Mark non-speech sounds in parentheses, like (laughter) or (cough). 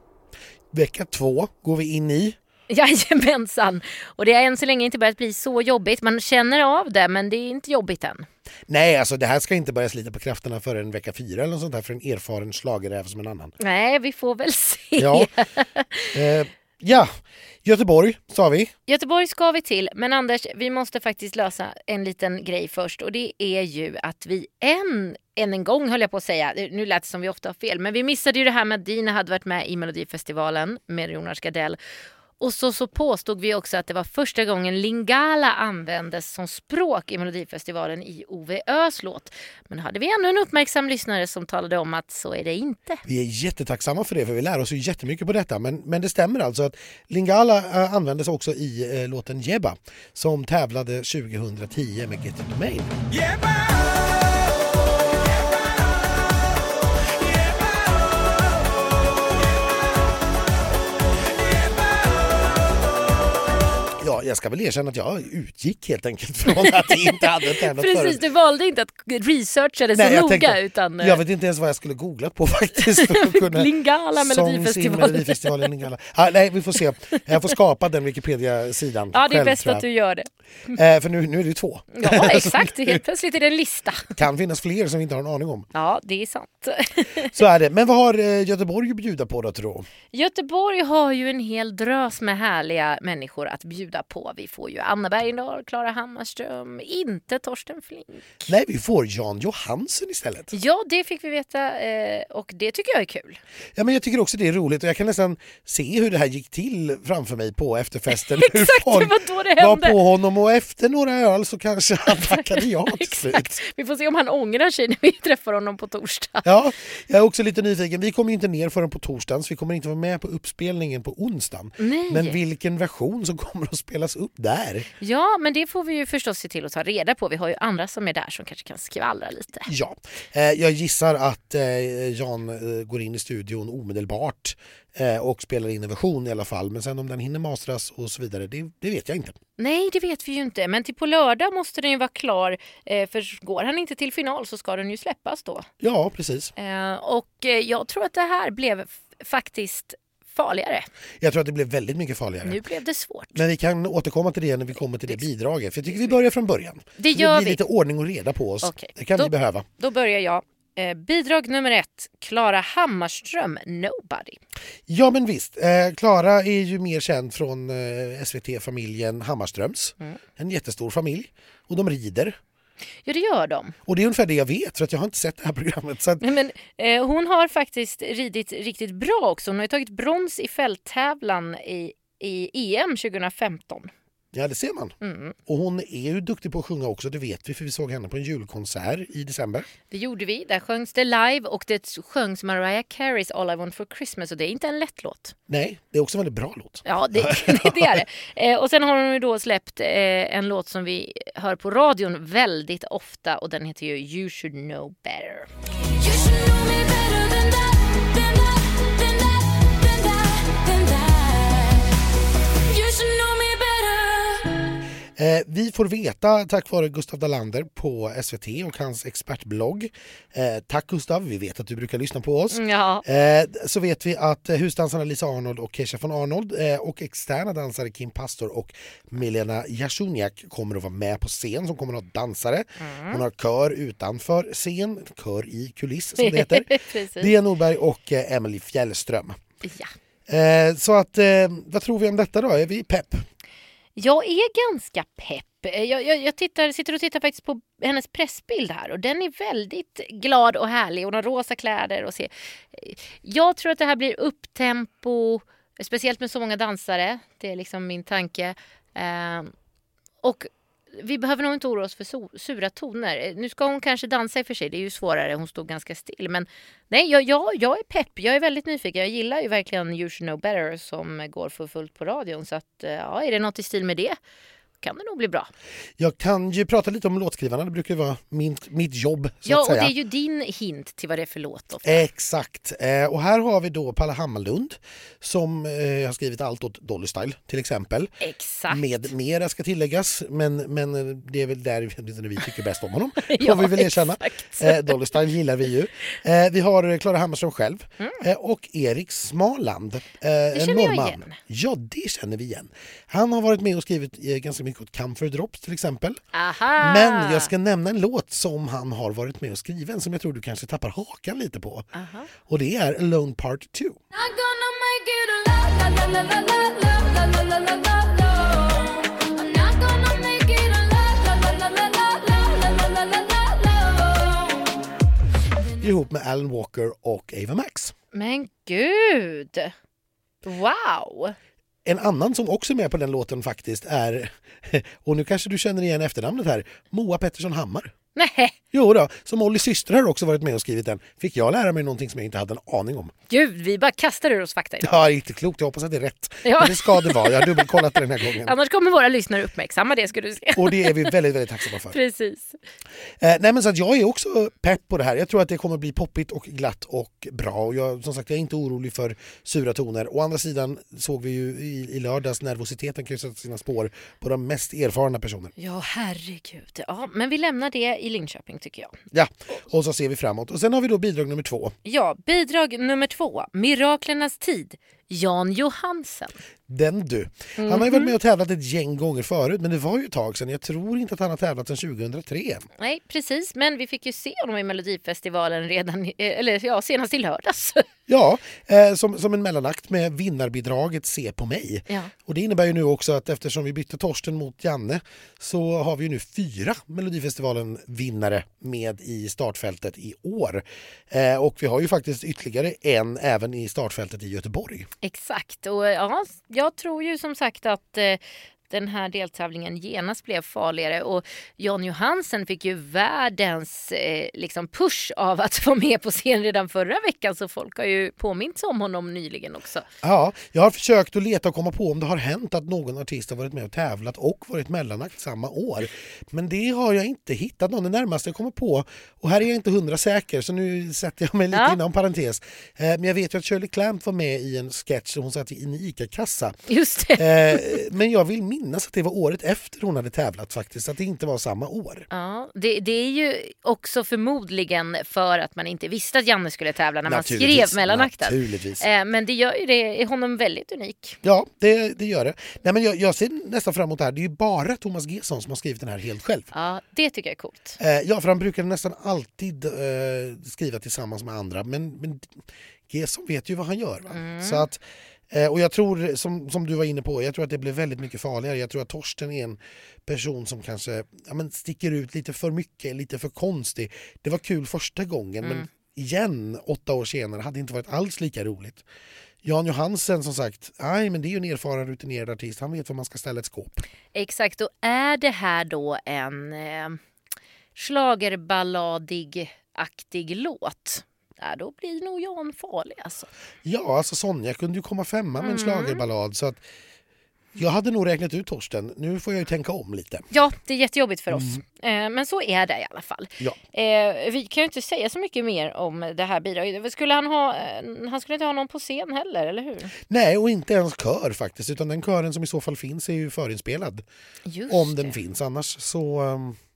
(laughs) Vecka två går vi in i. Jajamensan! Och det har än så länge inte börjat bli så jobbigt. Man känner av det, men det är inte jobbigt än. Nej, alltså det här ska inte börja slita på krafterna förrän vecka fyra eller något sånt här för en erfaren schlagerräv som en annan. Nej, vi får väl (laughs) se. Ja. eh, ja, Göteborg sa vi. Göteborg ska vi till, men Anders, vi måste faktiskt lösa en liten grej först och det är ju att vi än, än en gång höll jag på att säga, nu lät det som vi ofta har fel, men vi missade ju det här med att Dina hade varit med i Melodifestivalen med Jonas Gardell och så, så påstod vi också att det var första gången lingala användes som språk i Melodifestivalen i Ove Ös låt. Men hade vi ännu en uppmärksam lyssnare som talade om att så är det inte. Vi är jättetacksamma för det för vi lär oss ju jättemycket på detta men, men det stämmer alltså att Lingala eh, användes också i eh, låten Jebba som tävlade 2010 med Get It Domain. Ja, jag ska väl erkänna att jag utgick helt enkelt från att det (laughs) inte hade tävlat förut. Precis, du valde inte att researcha det så Nej, jag noga tänkte- utan... eh, Jag vet inte ens vad jag skulle googlat på faktiskt. För (laughs) att kunna... Lingala Songs in Melodifestivalen. Melodifestivalen Lingala. Ah, nej, vi får se. Jag får skapa den Wikipedia-sidan Ja, det är själv, bäst tror att jag. du gör det. Eh, för nu, nu är det ju två. Ja, exakt. Helt plötsligt är det en lista. kan finnas fler som vi inte har en aning om. Ja, det är sant. Så är det. Men vad har eh, Göteborg att bjuda på då tror Göteborg har ju en hel drös med härliga människor att bjuda på. Vi får ju Anna Bergendahl, Klara Hammarström, inte Torsten Flink. Nej, vi får Jan Johansen istället. Ja, det fick vi veta eh, och det tycker jag är kul. Ja, men jag tycker också det är roligt och jag kan nästan se hur det här gick till framför mig (laughs) på efterfesten. Hur Exakt, det folk var då det var hände. på honom och efter några öl så kanske han tackade ja till (laughs) slut. Exakt. Vi får se om han ångrar sig när vi (laughs) träffar honom på torsdag. Ja, jag är också lite nyfiken. Vi kommer ju inte ner förrän på torsdagen så vi kommer inte vara med på uppspelningen på onsdagen. Nej. Men vilken version som kommer att spelas upp där? Ja, men det får vi ju förstås se till att ta reda på. Vi har ju andra som är där som kanske kan skvallra lite. Ja, eh, jag gissar att eh, Jan eh, går in i studion omedelbart eh, och spelar in en version i alla fall. Men sen om den hinner mastras och så vidare, det, det vet jag inte. Nej, det vet vi ju inte. Men till på lördag måste den ju vara klar. Eh, för går han inte till final så ska den ju släppas då. Ja, precis. Eh, och eh, jag tror att det här blev f- faktiskt farligare. Jag tror att det blev väldigt mycket farligare. Nu blev det svårt. Men vi kan återkomma till det när vi kommer till det bidraget. För jag tycker vi börjar från början. Det det gör blir vi. lite ordning och reda på oss. Okej, Det kan då- vi behöva. Då börjar jag. Eh, bidrag nummer ett, Klara Hammarström, Nobody. Ja men visst, Eh, Klara är ju mer känd från eh, SVT-familjen Hammarströms. Mm. En jättestor familj. Och de rider. Ja, det gör de. (laughs) Och det är ungefär det jag vet för att jag har inte sett det här programmet. Så att, Nej, Men, eh, hon har faktiskt ridit riktigt bra också. Hon har ju tagit brons i fälttävlan i, i EM 2015. ja det ser man. Mm. Och hon är ju duktig på att sjunga också, det vet vi för vi såg henne på en julkonsert i december. Det gjorde vi. Där sjöngs det live och det sjöngs Mariah Careys All I Want For Christmas och det är inte en lätt låt. Nej, det är också en väldigt bra låt. Ja, det, (laughs) det, det är det. Eh, och sen har hon ju då släppt eh, en låt som vi hör på radion väldigt ofta och den heter ju You should know better. You should know me better than that, than that, than that, than that, than that. You should know me better. Eh, vi får veta tack vare Gustav Dalander på SVT och hans expertblogg. Eh, tack Gustav, vi vet att du brukar lyssna på oss. Ja, Eh, så vet vi att eh, husdansarna Lisa Arnold och Keisha von Arnold eh, och externa dansare Kim Pastor och Milena Jasuniak kommer att vara med på scen som kommer att ha dansare. Mm. Hon har kör utanför scen, kör i (laughs) kuliss som det heter. precis. Bea Norberg och eh, Emily Fjällström. Ja. Eh, så att, eh, vad tror vi om detta då? Är vi pepp? Jag är ganska pepp. Eh, Jag, jag, jag tittar, sitter och tittar faktiskt på hennes pressbild här och den är väldigt glad och härlig. Hon har rosa kläder och ser. eh, Jag tror att det här blir upptempo, speciellt med så många dansare. Det är liksom min tanke. Ehm, och vi behöver nog inte oroa oss för so- sura toner. Eh, Nu ska hon kanske dansa i och för sig, det är ju svårare. Hon stod ganska still. Men nej, jag, jag, jag är pepp. Jag är väldigt nyfiken. Jag gillar ju verkligen You should know better som går för fullt på radion. Så att, eh, ja, är det något i stil med det kan det nog bli bra. Jag kan ju prata lite om låtskrivarna, det brukar ju vara min, mitt jobb så ja, att och det säga. är ju din hint till vad det är för låt. Ofta. Exakt. Eh, och här har vi då Palle Hammarlund som eh, har skrivit allt åt Dolly Style till exempel. Exakt. Med mera ska tilläggas, men, men eh, det är väl där åtminstone vi tycker bäst om (laughs) honom. Ja, Får vi väl erkänna. exakt. Eh, Dolly Style gillar vi ju. Eh, vi har eh, Klara Hammarström själv eh, och Erik Smaland. Eh, det Mm. känner jag igen. Ja, det känner vi igen. Han har varit med och skrivit eh, ganska mycket åt Camphor Drops till exempel. Aha! Men jag ska nämna en låt som han har varit med och skriven som jag tror du kanske tappar hakan lite på. Och det är Alone Part 2. Not gonna make you to love, la la la la la la la la la la la. I'm not gonna make you to love, la la la la la la la la la la la la. Ihop med Alan Walker och Ava Max. Men gud! Wow! En annan som också är med på den låten faktiskt är, (laughs) och nu kanske du känner igen efternamnet här, Moa Pettersson Hammar. Nej, Jo då, som Ollys syster har också varit med och skrivit den. Fick jag lära mig någonting som jag inte hade en aning om. (laughs) gud vi bara kastar ur oss fakta idag. Ja, inte klokt. Jag hoppas att det är rätt. Ja. Men det ska det vara. Jag har dubbelkollat det den (laughs) här gången. Annars kommer våra lyssnare uppmärksamma det ska du (laughs) se. Och det är vi väldigt, väldigt tacksamma för. Precis. Eh, nej men så att jag är också pepp på det här. Jag tror att det kommer bli poppigt och glatt och bra. Och jag, som sagt, jag är inte orolig för sura toner. Å andra sidan såg vi ju i, i lördags nervositeten kan ju sätta sina spår på de mest erfarna personerna. Ja, herregud. Ja, men vi lämnar det i Linköping tycker jag. Ja, och så ser vi framåt. Och sen har vi då bidrag nummer två. Ja, bidrag nummer två. Miraklernas tid. Jan Johansen. Den du. Han har ju varit med och tävlat ett gäng gånger förut men det var ju ett tag sedan. Jag tror inte att han har tävlat sedan 2003. Nej, precis. Men vi fick ju se honom i Melodifestivalen redan, i- eh, eller ja, senast i lördags. (laughs) Ja, eh, som, som en mellanakt med vinnarbidraget Se på mig. Ja. Och det innebär ju nu också att eftersom vi bytte Torsten mot Janne så har vi ju nu fyra Melodifestivalen-vinnare med i startfältet i år. Eh, och vi har ju faktiskt ytterligare en även i startfältet i Göteborg. Exakt. Och eh, ja, jag tror ju som sagt att eh, den här deltävlingen genast blev farligare och Jan Johansen fick ju världens eh, liksom push av att (laughs) vara med på scen redan förra veckan så folk har ju påminnt om honom nyligen också. Ja, jag har försökt att leta och komma på om det har hänt att någon artist har varit med och tävlat och varit mellanakt samma år. Men det har jag inte hittat någon. Det närmaste jag kommer på, och här är jag inte hundra säker så nu sätter jag mig lite Ja. inom parentes. Eh, men jag vet ju att Shirley Clamp var med i en sketch där hon satt i en ICA-kassa. Just det. Eh, men jag vill minnas att det var året efter hon hade tävlat faktiskt, att det inte var samma år. Ja, det, det är ju också förmodligen för att man inte visste att Janne skulle tävla när man skrev Naturligtvis, mellanakten. Naturligtvis. Eh, Men det gör ju det, är honom väldigt unik. Ja, det, det gör det. Nej, men jag, jag ser nästan fram emot det här. Det är ju bara Thomas Gesson som har skrivit den här helt själv. Ja, det tycker jag är coolt. Eh, ja, för han brukade nästan alltid eh, skriva tillsammans med andra. Men, men Gesson vet ju vad han gör. Va? Så att, eh, och jag tror, som, som du var inne på, jag tror att det blir väldigt mycket farligare. Jag tror att Torsten är en person som kanske ja, men sticker ut lite för mycket, lite för konstig. Det var kul första gången, men igen, åtta år senare, hade inte varit alls lika roligt. Jan Johansen som sagt, nej men det är ju en erfaren rutinerad artist, han vet var man ska ställa ett skåp. Exakt, och är det här då en eh, schlagerballadig-aktig låt? Ja, då blir nog Jan farlig alltså. Ja, alltså Sonja kunde ju komma femma Mm. med en schlagerballad så att jag hade nog räknat ut Torsten. Nu får jag ju tänka om lite. Ja, det är jättejobbigt för oss. Eh, men så är det i alla fall. Mm. Ja. Eh, vi kan ju inte säga så mycket mer om det här bidraget. Skulle han, ha, eh, han skulle inte ha någon på scen heller, eller hur? Nej, och inte ens kör faktiskt, utan den kören som i så fall finns är ju förinspelad. Just Om det. den finns, annars så... ehm,